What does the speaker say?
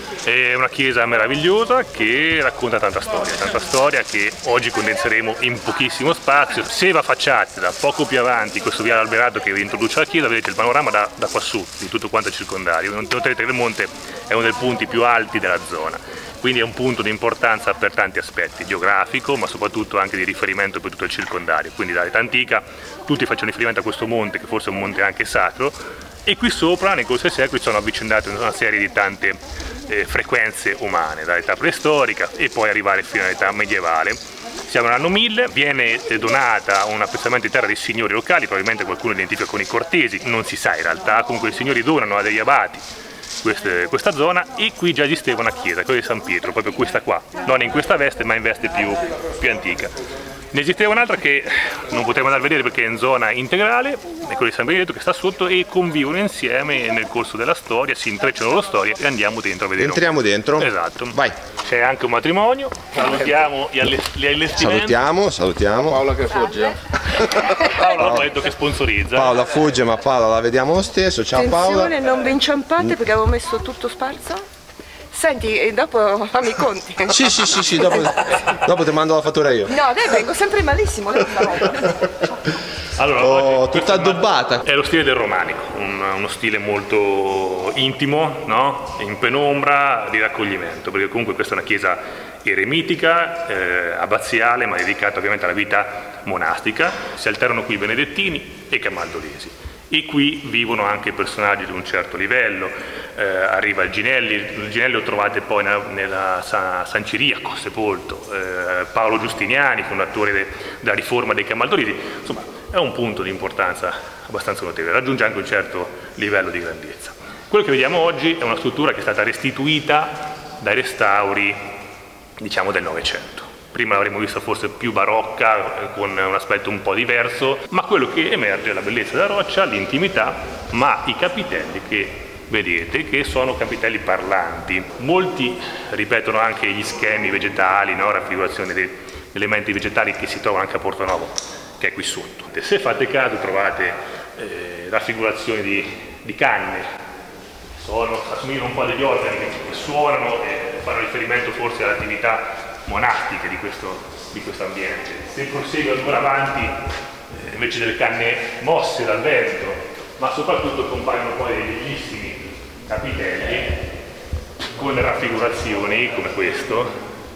è una chiesa meravigliosa che racconta tanta storia, tanta storia che oggi condenseremo in pochissimo spazio. Se affacciate da poco più avanti questo viale Alberado che vi introduce alla chiesa, vedete il panorama da, da quassù, di tutto quanto il circondario. Noterete che il monte è uno dei punti più alti della zona quindi è un punto di importanza per tanti aspetti, geografico ma soprattutto anche di riferimento per tutto il circondario, quindi dall'età antica tutti facciano riferimento a questo monte che forse è un monte anche sacro e qui sopra nei corsi secoli sono avvicendate una serie di tante eh, frequenze umane, dall'età preistorica e poi arrivare fino all'età medievale. Siamo nell'anno 1000, viene eh, donata un appezzamento di terra dei signori locali, probabilmente qualcuno identifica con i cortesi, non si sa in realtà, comunque i signori donano a degli abati queste- questa zona e qui già esisteva una chiesa, quella di San Pietro, proprio questa qua, non in questa veste ma in veste più, più antica. Ne esisteva un'altra che non potremo andare a vedere perché è in zona integrale, è quella di San Benedetto che sta sotto e convivono insieme nel corso della storia, si intrecciano loro storie e andiamo dentro a vedere. Entriamo dentro. Esatto. Vai. C'è anche un matrimonio, salutiamo gli alle- gli allestimenti. Salutiamo, salutiamo. Paola che fugge. Paolo ha detto che sponsorizza. Paola fugge, ma Paola la vediamo lo stesso. Ciao Attenzione, Paola. non vi inciampate perché avevo messo tutto sparso. Senti, e dopo fammi i conti. Sì, sì, sì, sì, dopo, dopo ti mando la fattura io. No, dai, vengo sempre malissimo. Allora, Oh, tutta addobbata. È lo stile del romanico, un- uno stile molto intimo, no? in penombra, di raccoglimento, perché comunque questa è una chiesa eremitica, eh, abbaziale, ma dedicata ovviamente alla vita monastica. Si alternano qui benedettini e camaldolesi. E qui vivono anche personaggi di un certo livello, eh, arriva il Ginelli, il Ginelli lo trovate poi nella, nella Sa- San Ciriaco, sepolto, eh, Paolo Giustiniani, fondatore de- della riforma dei Camaldolesi, insomma è un punto di importanza abbastanza notevole, raggiunge anche un certo livello di grandezza. Quello che vediamo oggi è una struttura che è stata restituita dai restauri diciamo del Novecento. Prima l'avremmo vista forse più barocca, con un aspetto un po' diverso, ma quello che emerge è la bellezza della roccia, l'intimità, ma i capitelli che vedete che sono capitelli parlanti. Molti ripetono anche gli schemi vegetali, no? raffigurazione degli elementi vegetali che si trovano anche a Portonovo, che è qui sotto. Se fate caso trovate eh, raffigurazioni di, di canne, sono, assomigliano un po' degli organi che suonano e fanno riferimento forse alle attività monastiche di questo, di questo ambiente. Se prosegue ancora avanti, eh, invece delle canne mosse dal vento, ma soprattutto compaiono poi dei bellissimi capitelli con raffigurazioni come questo.